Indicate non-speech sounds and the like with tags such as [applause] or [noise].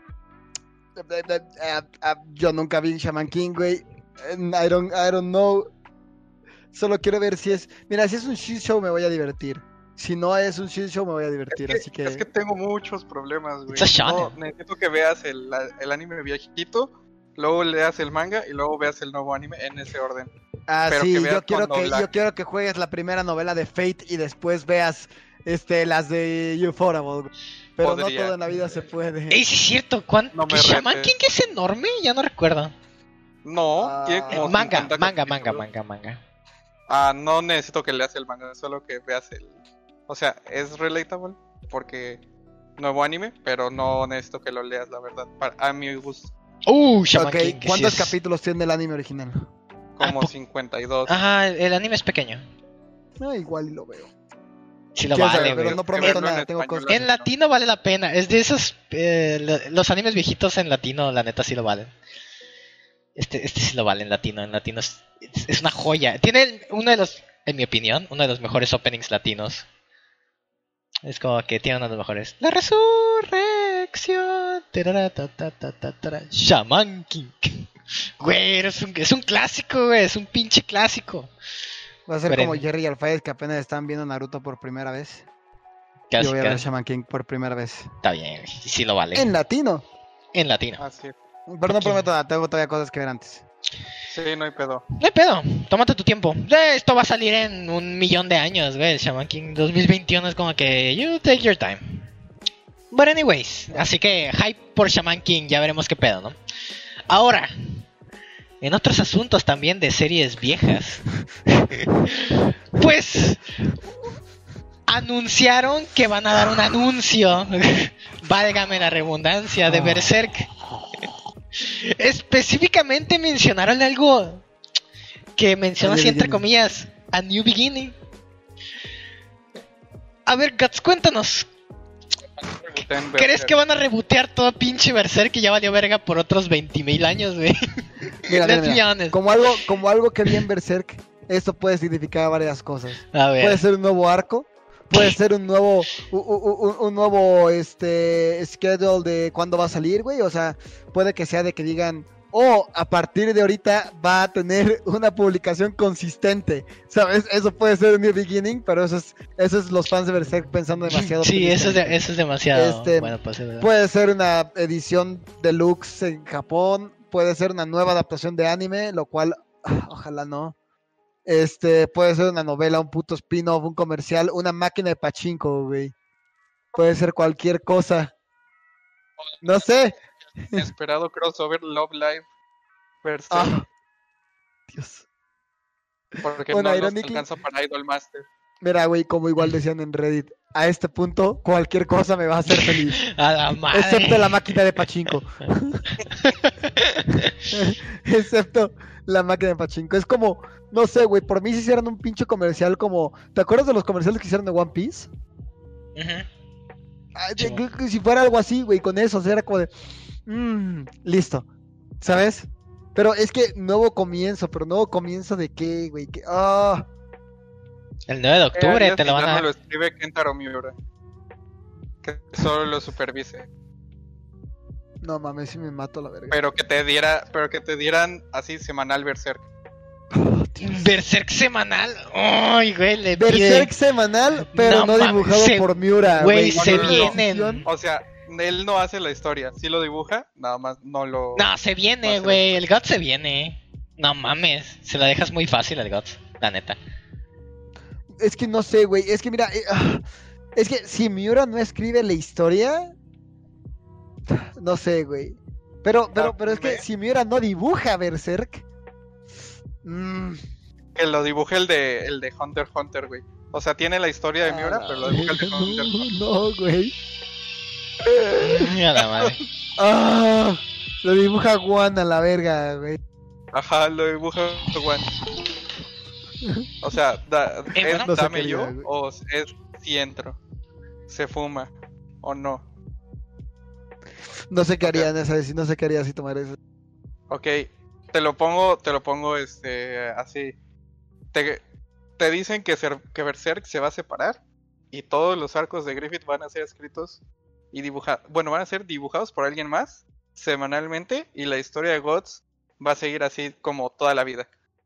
Eh, eh, Yo nunca vi Shaman King, güey. Eh, I don't, I don't know. Solo quiero ver si es. Mira, si es un shit show me voy a divertir. Si no es un shit show me voy a divertir, Es así que, que. es que tengo muchos problemas, güey. No, necesito que veas el, el anime viejito, luego leas el manga y luego veas el nuevo anime en ese orden. Ah, pero sí, que veas yo quiero que, yo quiero que juegues la primera novela de Fate y después veas este las de güey. Pero Podría. no todo en la vida se puede. Ey, sí es cierto. ¿cuán- No me ¿Que Shaman. King es enorme? Ya no recuerdo. No, Ah. tiene Eh, como manga, 50 manga, manga, manga, manga. Ah, no necesito que leas el manga, solo que veas el. O sea, es relatable porque nuevo anime, pero no necesito que lo leas, la verdad. Para, a mi gusto. Uh, Shaman Ok, King, sí ¿cuántos capítulos tiene el anime original? Como Ah, po- 52. Ajá, el anime es pequeño. No, igual y lo veo. Sí lo vale, sabe, pero no prometo en nada, tengo español. cosas. En latino vale la pena. Es de esos. eh, lo- los animes viejitos en latino, la neta, sí lo valen. Este, este sí lo vale en latino. En latino es, es- una joya. Tiene uno de los, en mi opinión, uno de los mejores openings latinos. Es como que tiene uno de los mejores. La resurrección. Tarara, ta, ta, ta, ta, tara. Shaman King. [laughs] Güey, es un, es un clásico, güey. Es un pinche clásico. Va a ser Pero como en- Jerry y Alfayet que apenas están viendo Naruto por primera vez. Casi, Yo voy a ver casi. Shaman King por primera vez. Está bien. Sí lo vale. En latino. En latino. Así. Pero no prometo nada, tengo todavía cosas que ver antes. Sí, no hay pedo. No hay pedo, tómate tu tiempo. Esto va a salir en un millón de años, güey. El Shaman King 2021 es como que you take your time. But anyways, así que hype por Shaman King, ya veremos qué pedo, ¿no? Ahora, en otros asuntos también de series viejas, pues anunciaron que van a dar un anuncio, válgame la redundancia, de. Berserk. Específicamente mencionaron algo que menciona A New así entre Beginning. comillas, a New Beginning. A ver, Gats, cuéntanos, ¿crees que van a rebotear todo pinche Berserk que ya valió verga por otros 20.000 años, güey? Mira, mira, mira. Como algo, como algo que vi en Berserk, esto puede significar varias cosas. A ver. Puede ser un nuevo arco, puede ser un nuevo, u- u- u- un, nuevo este schedule de cuándo va a salir, güey. O sea, puede que sea de que digan, oh, a partir de ahorita va a tener una publicación consistente. ¿Sabes? Eso puede ser un new beginning, pero eso es, eso es los fans de Berserk pensando demasiado. Sí, eso es, de- eso es demasiado. Este, bueno, pues, Puede ser una edición deluxe en Japón, puede ser una nueva adaptación de anime, lo cual [sighs] ojalá no. Este, puede ser una novela, un puto spin-off, un comercial, una máquina de pachinko, güey. Puede ser cualquier cosa. No sé. Esperado [laughs] crossover Love Live. Ah. Dios. porque bueno, no nos alcanza para Idol Master. Mira, güey, como igual decían en Reddit, a este punto cualquier cosa me va a hacer feliz, [laughs] A la madre. excepto la máquina de pachinko. [laughs] Excepto la máquina de pachinko. Es como, no sé, güey, por mí si hicieran un pinche comercial como... ¿Te acuerdas de los comerciales que hicieron de One Piece? De- que si fuera algo así, güey, con eso, o sea, era como de... "Mm, listo, ¿sabes? Pero es que nuevo comienzo, pero nuevo comienzo de qué, güey, que... Ah, El 9 de octubre Eh, te lo van a. lo escribe Kentaro Miura. Que solo lo supervise. no mames, si me mato la verga. Pero que te diera, pero que te dieran así semanal Berserk. Berserk semanal. Ay, güey, le Berserk pide- semanal, pero No dibujado se- por Miura, Güey, güey. se vienen. O sea, él no hace la historia, sí lo dibuja, nada más no lo. No, se viene, No, güey. El GOT se viene. No mames. Se la dejas muy fácil al GOT, la neta. Es que no sé, güey. Es que mira, eh, ah, es que si Miura no escribe la historia, no sé, güey. Pero, pero, Ah, pero es que si Miura no dibuja Berserk, mm, Que lo dibuje el de el de Hunter x Hunter, güey. O sea, tiene la historia de Miura, ah, pero lo dibuja el de Hunter x Hunter. no, [laughs] no, güey. A la madre. [laughs] Ah, lo dibuja Juan a la verga, güey. Ajá, lo dibuja Juan. [laughs] O sea, da, Eh, ¿es bueno. No sé dame yo o es si entro? ¿Se fuma o no? No sé qué haría en esa, no sé qué haría si tomar eso. Ok, te lo pongo, te lo pongo este así. Te, te dicen que, Ser- que Berserk se va a separar y todos los arcos de Griffith van a ser escritos y dibujados. Bueno, van a ser dibujados por alguien más semanalmente y la historia de Gods va a seguir así como toda la vida.